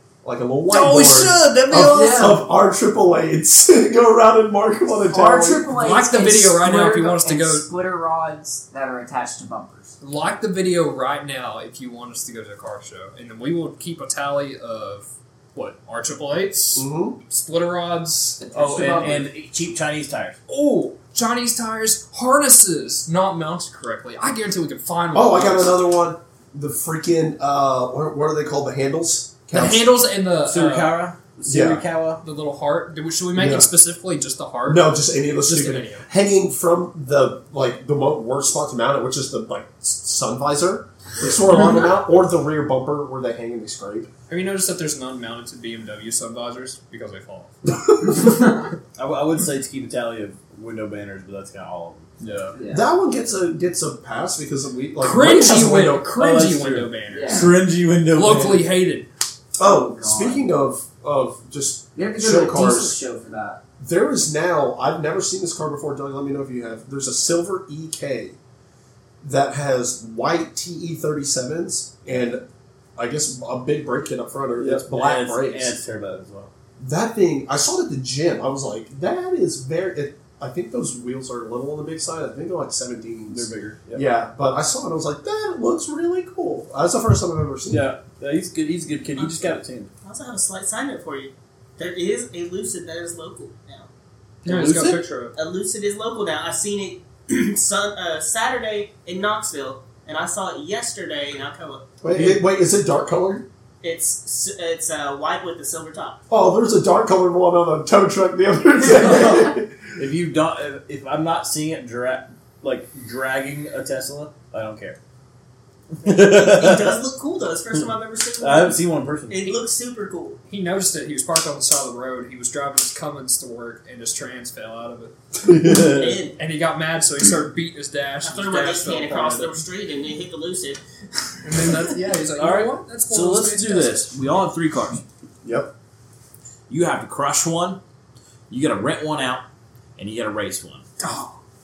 like a little we whiteboard That'd of, of our triple eights. go around and mark them on a Our tally. triple A's Like the and video right now if you splitter- want us to and go- splitter rods that are attached to bumpers. Like the video right now if you want us to go to a car show. And then we will keep a tally of what? R triple eights? Mhm. Splitter rods? Attached Oh, to bumpers. and, and cheap Chinese tires. Oh, Chinese tires, harnesses, not mounted correctly. I guarantee we can find one. Oh, I of got those. another one. The freaking uh, what, what are they called? The handles. The handles and the uh, Surikawa. Yeah. Surikawa. the little heart. Do we- Should we make Yeah. it specifically just the heart? No, just any of those Just stupid any of them. hanging from the like the mo- worst spot to mount it, which is the like s- sun visor. They sort of on them out, or the rear bumper where they hang and they scrape. Have you noticed that there's none mounted to BMW sun visors because they fall off? I, w- I would say to keep a tally of window banners, but that's kind of all of them. Yeah. Yeah. That one gets a gets a pass because we like Wayne has Cringy a window, Oh, cringy that's window true. banners. Yeah. Cringy window. Locally hated. Oh, God. speaking of of just You have to Show go to a diesel cars. show for that. there is now I've never seen this car before. Don't let me know if you have. There's a silver EK that has white TE thirty sevens and I guess a big brake kit up front or it's black and it's, brakes. And it's turbo as well. that thing I saw it at the gym. I was like, that is very. It, I think those wheels are a little on the big side. I think they're like 17s. They're bigger. Yeah. Yeah, but I saw it. I was like, that looks really cool. That's the first time I've ever seen. it. Yeah. Yeah, he's good. He's a good kid. You just got it tuned. I also have a slight side note for you. There is a Lucid that is local now. Yeah, it's got a Lucid? picture of it. A Lucid is local now. I seen it sun, uh, Saturday in Knoxville, and I saw it yesterday in Alcoa. Wait, it- wait, is it dark colored? It's it's uh, white with the silver top. Oh, there's a dark colored one on a tow truck the other day. If you don't, if, if I'm not seeing it dra- like dragging a Tesla, I don't care. It does look cool though. It's the first time I've ever seen I haven't one. seen one in person. It looks super cool. He noticed it. He was parked on the side of the road. He was driving his Cummins to work, and his trans fell out of it. And And he got mad, so he started beating his dash. I and his threw my dash dish fell can across apart. the street and it hit the lucid. And then that's, yeah, he's like, All all right, right. what? That's one So of those let's do fantastic- this. We all have three cars. yep. You have to crush one. You got to rent one out, and you got to race one. Oh,